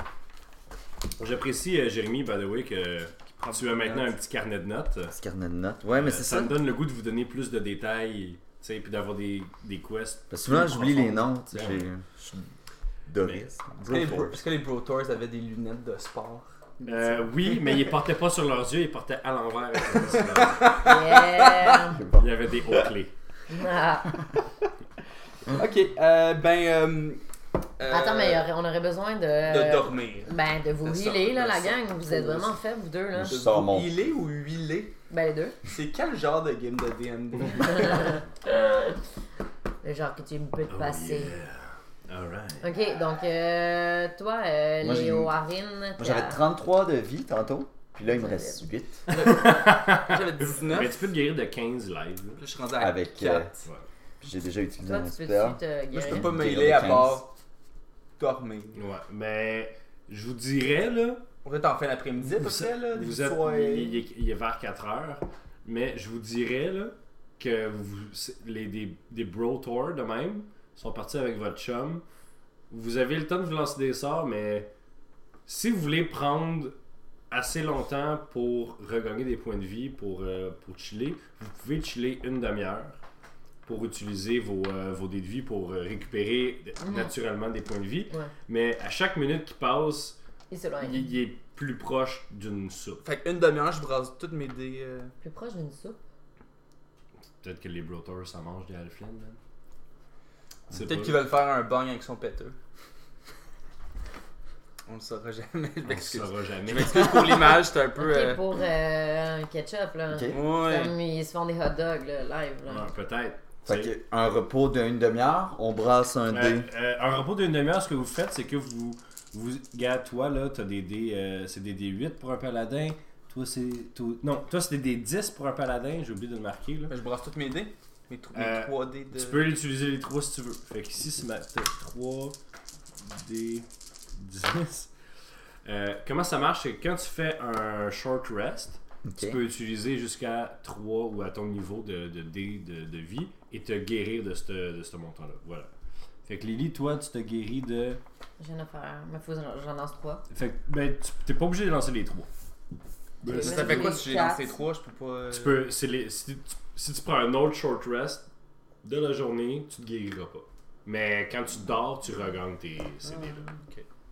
J'apprécie euh, Jérémy, by the way, que tu as des maintenant un notes. petit carnet de notes. Ce carnet de notes. Ouais, mais Euh, c'est ça ça. me donne le goût de vous donner plus de détails, tu sais, puis d'avoir des, des quests. Parce que souvent, j'oublie les noms. tu sais, Ben j'ai- Je suis Doris. est-ce que Bro les Bro- Force. est-ce que les Bro Tours avaient des lunettes de sport? Euh, oui, mais ils portaient pas sur leurs yeux, ils portaient à l'envers. Yeah. C'est bon. Il y avait des hauts clés. Ah. Hein? Ok, euh, ben. euh, euh, Attends, mais il y aurait- on aurait besoin de. De dormir. Ben, de vous De ça, healer, là, de la ça. gang. Vous êtes vraiment faibles, vous deux, là. Je sors mon- Il est ou huilé? Ben, les deux. C'est quel genre de game de DMD? Le genre que tu peux Oh, te Oh, passer. Alright. Ok, donc, euh, toi, euh, Moi, j'ai- Léo Harin. Moi, j'avais 33 de vie tantôt. Puis là, il me reste 8 J'avais Mais 19. tu peux te guérir de 15 lives. Puis là, je suis rendu à avec. euh, 4. Ouais. puis j'ai déjà utilisé Toi, mon tu peux-tu spell. te Moi, je peux guérir? pas me Guérir de healer à 15. part dormir. Ouais, mais je vous dirais, là, On est en fin d'après-midi, à peu vous, près, là, début vous de êtes, soirée. il, il- il est vers 4 heures, mais je vous dirais, là, que vous- c'est- les, des, des bro tours de même sont partis avec votre chum. Vous avez le temps de vous lancer des sorts, mais si vous voulez prendre assez longtemps pour regagner des points de vie, pour, euh, pour chiller, vous pouvez chiller une demi-heure pour utiliser vos, euh, vos dés de vie pour euh, récupérer naturellement des points de vie. Ouais. Mais à chaque minute qui passe, Il s'éloigne. il, il est plus proche d'une soupe. Fait qu'une demi-heure, je brasse toutes mes dés. euh, Plus proche d'une soupe. Peut-être que les bloaters, ça mange des halflings, man. C'est Peut-être pas- qu'ils veulent faire un bang avec son péteux. On le saura jamais. Je On m'excuse. saura jamais. Je m'excuse pour l'image, c'est un peu. Ok, euh, pour euh, un ketchup, là. Ok. Ouais. Comme ils se font des hot dogs, là, live, là. Ouais, Peut-être. Fait C'est- que un repos d'une demi-heure, on brasse un Euh, dé. euh, un repos d'une demi-heure, ce que vous faites, c'est que vous. vous gars, toi, là, t'as des dés. euh, c'est des dés 8 pour un paladin. Toi, c'est. toi- Non, toi, c'était des 10 pour un paladin. J'ai oublié de le marquer, là. Je brasse toutes mes dés. Mes, tr- mes Euh, 3 dés de. Tu peux utiliser les 3 si tu veux. Fait qu'ici, c'est ma. T'as 3 des 10. Euh, comment ça marche? C'est que quand tu fais un short rest, Ok. Tu peux utiliser jusqu'à 3 ou à ton niveau de, de dés de, de vie et te guérir de ce de ce montant-là. Voilà. Fait que Lily, toi, tu te guéris de. J'ai une affaire. Mais faut que j'en lance trois. Fait que, ben, tu t'es pas obligé de lancer les 3. peux- Ça fait quoi si j'ai lancé Quatre. 3 Je peux pas. euh, Tu peux. c'est les- si, tu, si tu prends un autre short rest de la journée, tu te guériras pas. Mais quand tu dors, tu regagnes tes ces dés-là. ok.